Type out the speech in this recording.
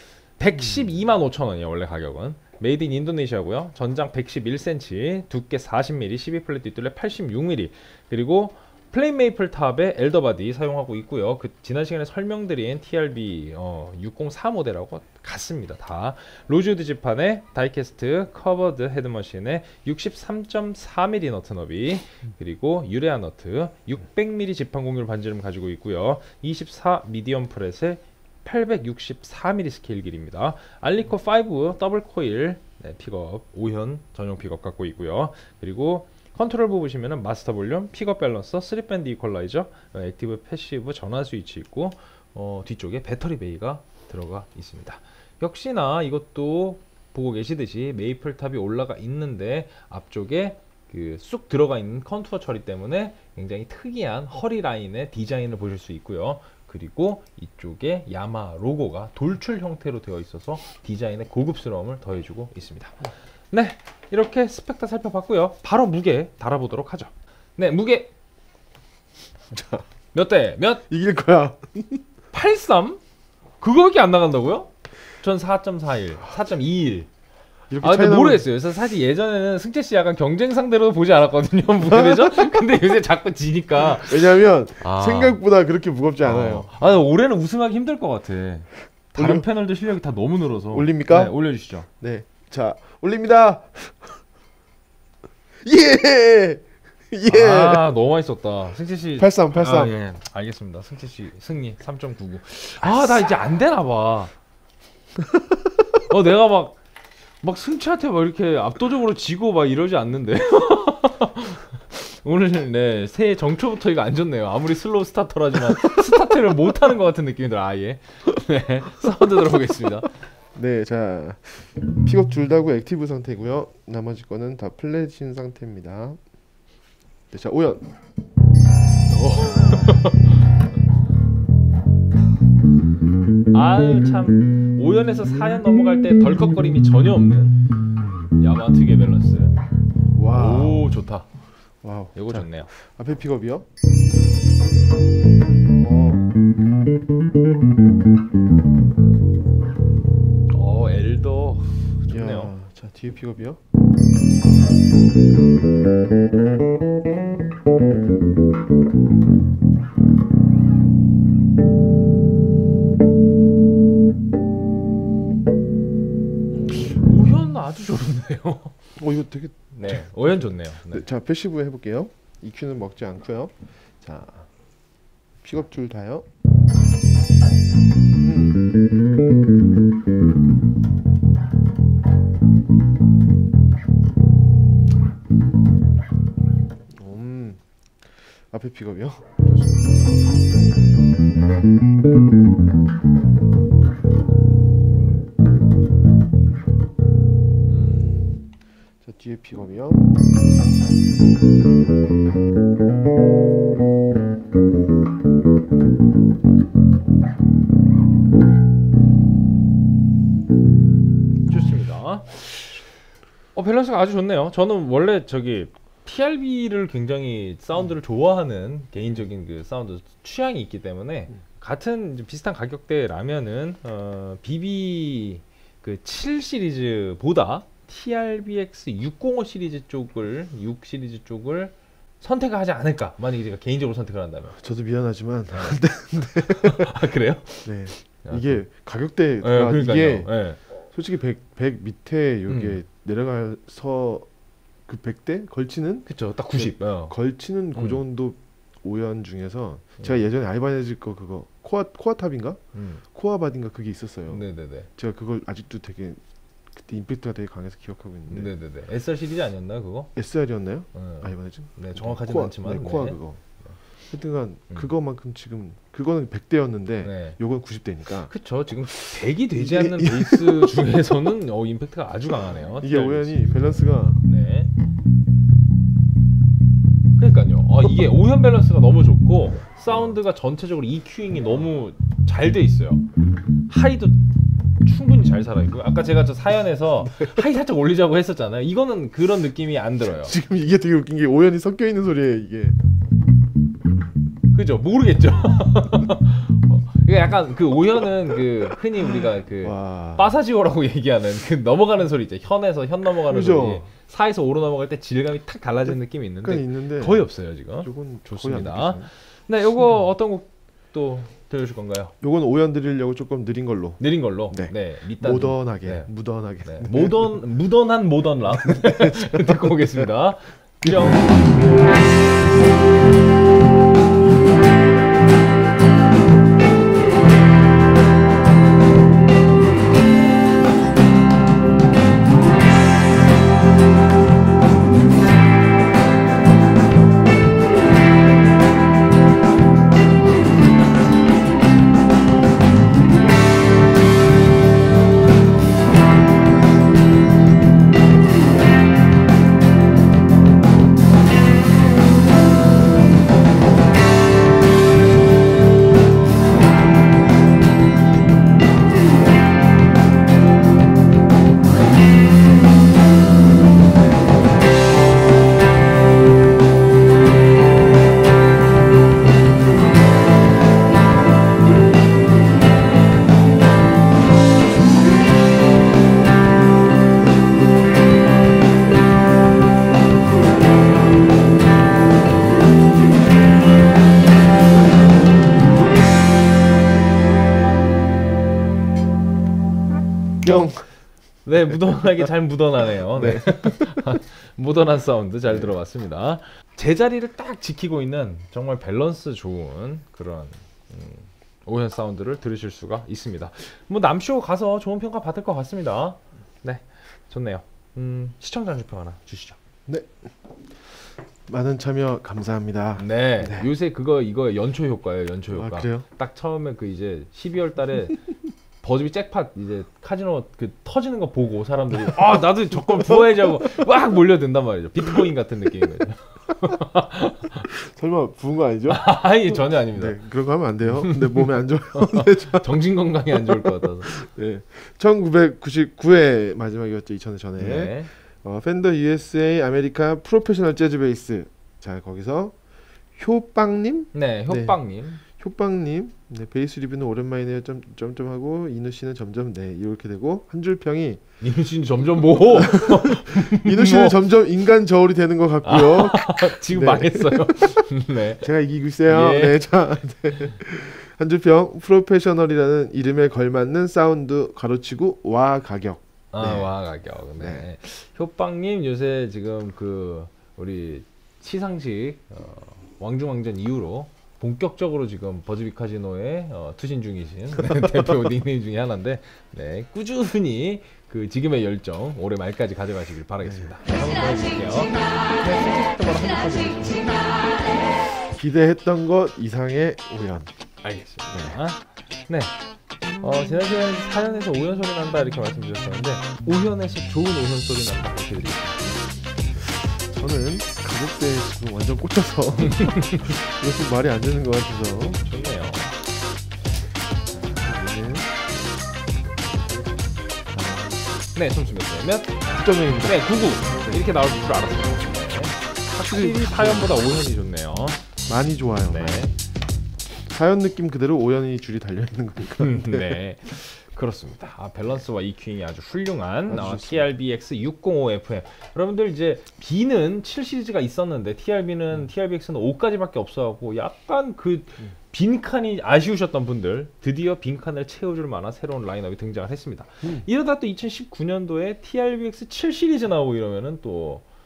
112만 5천 원이에요 원래 가격은. 메이드 인 인도네시아고요. 전장 111cm, 두께 40mm, 12 플랫 뒷둘레 86mm, 그리고 플레인 메이플 탑에 엘더바디 사용하고 있고요. 그 지난 시간에 설명드린 TRB 어, 604 모델하고 같습니다. 다 로즈우드 지판에 다이캐스트 커버드 헤드머신에 63.4mm 너트 너비 그리고 유레아 너트 600mm 지판 공률 반지름 가지고 있고요. 24 미디엄 프렛에 864mm 스케일 길입니다. 알리코 5 더블 코일 네, 픽업 5현 전용 픽업 갖고 있고요. 그리고 컨트롤 부 보시면은 마스터 볼륨, 픽업 밸런서, 3밴드 이퀄라이저, 어, 액티브 패시브 전환 스위치 있고 어, 뒤쪽에 배터리 베이가 들어가 있습니다. 역시나 이것도 보고 계시듯이 메이플 탑이 올라가 있는데 앞쪽에 그 쑥 들어가 있는 컨투어 처리 때문에 굉장히 특이한 허리 라인의 디자인을 보실 수 있고요. 그리고 이쪽에 야마 로고가 돌출 형태로 되어 있어서 디자인의 고급스러움을 더해주고 있습니다. 네, 이렇게 스펙 다 살펴봤고요. 바로 무게 달아보도록 하죠. 네, 무게 몇 대? 몇? 이길 거야. 83? 그거밖에 안 나간다고요? 전 4.41, 4.21. 이렇게 아 근데 나면 모르겠어요. 그래서 사실 예전에는 승재 씨 약간 경쟁 상대로 보지 않았거든요. 무게대죠? 근데 요새 자꾸 지니까 왜냐하면 아. 생각보다 그렇게 무겁지 않아요. 어. 아 올해는 우승하기 힘들 것 같아. 다른 올려- 패널들 실력이 다 너무 늘어서. 올립니까? 네, 올려주시죠. 네. 자, 올립니다. 예! 예! 아 너무 맛있었다. 승재 씨. 83, 83. 아, 예. 알겠습니다. 승재 씨 승리 3.99. 아나 이제 안 되나 봐. 어 내가 막 막 승채한테 막 이렇게 압도적으로 지고 막 이러지 않는데. 오늘 네 새해 정초부터 이거 안 좋네요. 아무리 슬로우 스타터라지만 스타트를 못 하는 것 같은 느낌이 들어 아예. 네 사운드 들어보겠습니다. 네, 자 픽업 둘 다고 액티브 상태고요. 나머지 거는 다 플랫인 상태입니다. 네, 자 오연. 아유 참 5연에서 4연 넘어갈 때 덜컥거림이 전혀 없는 야마 특유의 밸런스. 와. 오 좋다. 와우. 이거 자, 좋네요. 앞에 픽업이요. 뒤에 픽업이요. 오현 아주 좋네요. 어 이거 되게. 네 5연 좋네요. 네. 네, 자 패시브 해볼게요. EQ는 먹지 않고요. 자 픽업 둘 다요. 음. 음. 앞에 픽업이요. 음. 자 뒤에 픽업이요. 좋습니다. 어 밸런스가 아주 좋네요. 저는 원래 저기 TRB를 굉장히 사운드를 좋아하는 개인적인 그 사운드 취향이 있기 때문에 같은 이제 비슷한 가격대라면은 어, BB 그7 시리즈보다 TRBX 605 시리즈 쪽을 6 시리즈 쪽을 선택하지 않을까? 만약에 제가 개인적으로 선택을 한다면. 저도 미안하지만. 아 그래요? 네. 야, 이게 가격대가 네. 이게 네. 솔직히 100, 100 밑에 요게 음. 내려가서 그 100대 걸치는 그쵸 딱 90. 어. 걸치는 그 음. 정도 오연 중에서 제가 예전에 알바네즈 거 그거 코아 코아탑인가 음. 코아바딘가 그게 있었어요. 네네네. 제가 그걸 아직도 되게 그때 임팩트가 되게 강해서 기억하고 있는데 네네네. SR 시리즈 아니었나 그거? SR이었나요? 어. 알바네즈? 네 정확하진 코아, 않지만. 네, 코아 그거. 하여튼간 음. 그거만큼 지금 그거는 100대였는데 네. 요건 90대니까 그쵸 지금 100이 되지 이게- 않는 베이스 중에서는 어 임팩트가 아주 강하네요. 이게. 오연이 밸런스가 네. 이게 오현 밸런스가 너무 좋고 사운드가 전체적으로 EQ잉이 너무 잘 돼 있어요. 하이도 충분히 잘 살아 있고 아까 제가 저 사연에서 하이 살짝 올리자고 했었잖아요. 이거는 그런 느낌이 안 들어요. 지금 이게 되게 웃긴 게 오연이 섞여 있는 소리에 이게 그죠? 모르겠죠. 어, 이게 약간 그 오현은 그 흔히 우리가 그 와 빠사지오라고 얘기하는 그 넘어가는 소리 있죠. 현에서 현 넘어가는 그죠. 소리. 사에서 오로 넘어갈 때 질감이 탁 달라지는 느낌이 있는데 있는데 거의 없어요 지금. 요건 좋습니다. 네, 요거 어떤 곡 또 들려줄 건가요? 요건 오연 드리려고 조금 느린 걸로 느린 걸로. 네. 밑단 모던하게 네. 무던하게 네. 모던 무던한 모던 락 듣고 오겠습니다. 뿅. 뿅 네, 무던하게 잘 묻어나네요. 네. 무던한 사운드 잘 들어봤습니다. 제자리를 딱 지키고 있는 정말 밸런스 좋은 그런 음, 오현 사운드를 들으실 수가 있습니다. 뭐 남쇼 가서 좋은 평가 받을 것 같습니다. 네, 좋네요. 음, 시청자 주평 하나 주시죠. 많은 참여 감사합니다. 네. 네. 요새 그거 이거 연초 효과예요. 연초 아 효과. 그래요? 딱 처음에 그 이제 12월 달에 버즈비 잭팟 이제 카지노 그 터지는 거 보고 사람들이 아 나도 저건 부어야지 하고 막 몰려든단 말이죠. 비트코인 같은 느낌인 거죠. 설마 부은 거 아니죠? 아니 전혀 아닙니다. 네, 그런 거 하면 안 돼요. 근데 몸에 안 좋아요. 네, 자, 정신 건강에 안 좋을 것 같아서. 네. 1999회 마지막이었죠. 2000회 전에. 네. 어, 팬더 USA 아메리카 프로페셔널 재즈 베이스. 자, 거기서 효빵님, 네, 효빵님. 효빵님, 네, 베이스 리뷰는 오랜만이네요. 점 점점 하고 이누 씨는 점점 네 이렇게 되고 한 줄 평이 이누 씨는 점점 뭐 이누 씨는 뭐. 점점 인간 저울이 되는 것 같고요. 지금 네. 망했어요. 네. 제가 이기고 있어요. 예. 네, 자, 네. 한줄 평 프로페셔널이라는 이름에 걸맞는 사운드 가로치고 와 가격. 아, 네. 와 가격. 네. 네. 효빵님 요새 지금 그 우리 시상식 어, 왕중왕전 이후로 본격적으로 지금 버즈비 카지노에 어, 투신 중이신 네, 대표 닉네임 중에 하나인데 네, 꾸준히 그 지금의 열정 올해 말까지 가져가시길 바라겠습니다. 네. 네, 기대했던 것 이상의 우연. 알겠습니다. 네. 어, 지난 시간에 4년에서 5년 소리 난다 이렇게 말씀드렸었는데 5년에서 좋은 5년 소리 난다 이렇게 드리겠습니다. 저는 가격대에 지금 완전 꽂혀서 이것은 말이 안 되는 것 같아서 좋네요. 여기는 네, 점수 몇 대면? 9.0입니다. 네, 99 이렇게 나올 줄 알았어요. 네. 확실히 사연보다 5년이 좋네요. 많이 좋아요. 네, 사연 느낌 그대로 오연이 줄이 달려 있는 거니까. 네. 그렇습니다. 아, 밸런스와 EQ잉이 아주 훌륭한 어. TRBX 605FM. 여러분들 이제 B는 7 시리즈가 있었는데 TRB는 TRBX는 5까지밖에 없어갖고 약간 그 빈칸이 아쉬우셨던 분들 드디어 빈칸을 채워줄 만한 새로운 라인업이 등장을 했습니다. 음. 이러다 또 2019년도에 TRBX 7 시리즈 나오고 이러면은 또